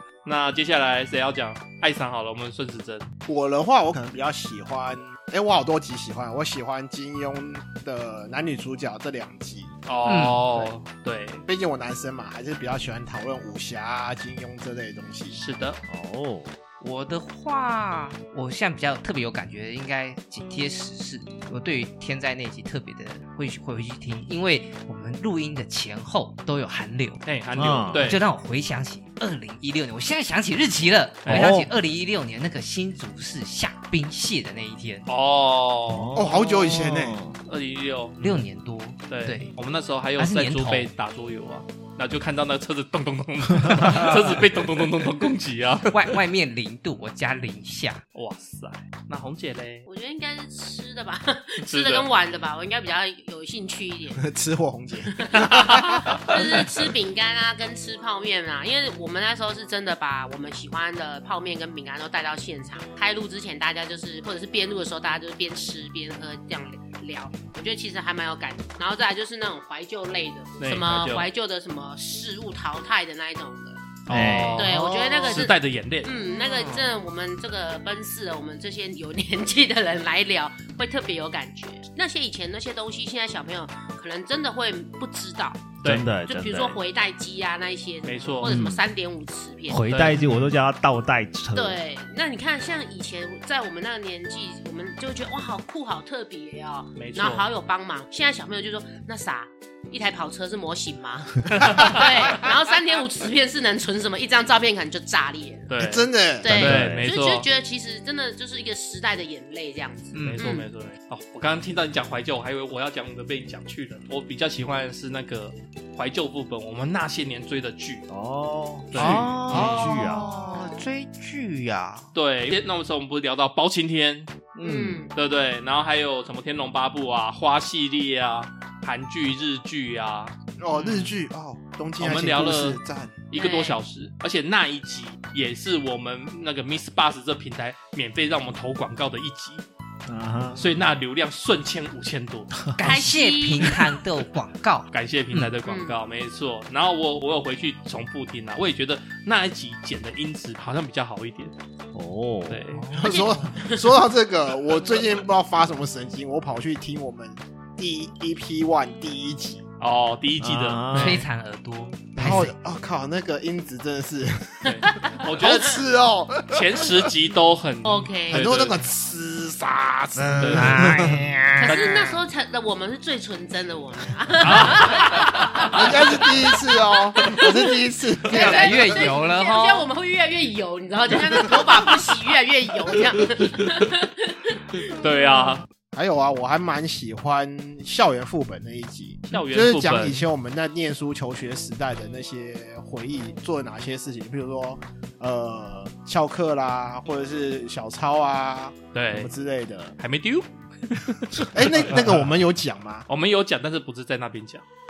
那接下来谁要讲爱上好了？我们顺时针，我的话，我可能比较喜欢，哎、我好多集喜欢，我喜欢金庸的男女主角这两集。嗯哦，对，毕竟我男生嘛，还是比较喜欢讨论武侠、啊、金庸这类东西。 是的，哦，我的话，我现在比较特别有感觉，应该紧贴时事。我对于天灾那集特别的会会回去听，因为我们录音的前后都有寒流，哎，韩流啊，对就，嗯让我回想起二零一六年。我现在想起日期了，哎回想起二零一六年那个新竹市下冰蟹的那一天，哦，哦好久以前呢二零一六，六年多。对对，我们那时候还有还是珍年珠头杯打桌游啊，然后就看到那个车子咚咚 咚，车子被咚咚咚咚咚攻击啊！外 外面零度，我家零下，哇塞，那红姐嘞？我觉得应该是吃的吧，吃吃的的跟玩的吧，我应该比较有兴趣一点，吃货红姐，就是吃饼干啊，跟吃泡面啊。因为我们那时候是真的把我们喜欢的泡面跟饼干都带到现场，开路之前大家就是，或者是边路的时候，大家就是边吃边喝这样聊，我觉得其实还蛮有感。然后再来就是那种怀旧类的，对什么怀旧怀旧的什么事物淘汰的那一种的，哎对我觉得那个时是代的演练，嗯，那个真的，我们这个奔四的，我们这些有年纪的人来聊，会特别有感觉。那些以前那些东西，现在小朋友可能真的会不知道，对真的，就真比如的说回带机啊那一些，没错或者什么嗯三点五磁片。回带机，我都叫它倒带车。，对，那你看，像以前在我们那个年纪，我们就会觉得哇，好酷，好特别哦，没错然后好有帮忙。现在小朋友就说，那啥，一台跑车是模型吗？对，然后三点五磁片是能存什么？一张照片可能就炸裂了。哎对，真的对对，没就错，就觉得其实真的就是一个时代的眼泪这样子。没错，嗯没错。没错哦，我刚刚听到你讲怀旧，我还以为我要讲我的被你讲去了。我比较喜欢的是那个怀旧部分，我们那些年追的剧。哦，对哦剧啊，哦，追剧呀，对，因为那时候我们不是聊到包青天，嗯，对不对？然后还有什么《天龙八部》啊、花系列啊、韩剧、日剧啊，哦，日剧哦，东京我爱们情聊故了事赞，一个多小时，而且那一集也是我们那个 Miss Bus 这平台免费让我们投广告的一集，啊哈，所以那流量瞬间五千多。 ，感谢开心平潭的广 告感谢平台的广告，没错。然后我我有回去重复听啦，我也觉得那一集剪的音质好像比较好一点。哦，对， 说说到这个，我最近不知道发什么神经，我跑去听我们第一 EP One 第一集，哦，第一季的，啊 摧残耳朵，然后哎拍谁哦靠，那个音质真的是对我觉好得吃哦，前十集都很 OK 很多那对对嗯个吃沙吃，对哎 可是那时候才，我们是最纯真的我们，人家是第一次哦，我是第一次，越来越油了现在我哈。们会越来越油，你知道，就像那头发不洗越来越油这样。对啊，还有啊，我还蛮喜欢校园副本那一集，校园就是副讲本以前我们在念书求学时代的那些回忆，做了哪些事情，比如说呃翘课啦，或者是小抄啊什对么，之类的。还没丢，哎、那那个我们有讲吗？我们有讲，但是不是在那边讲，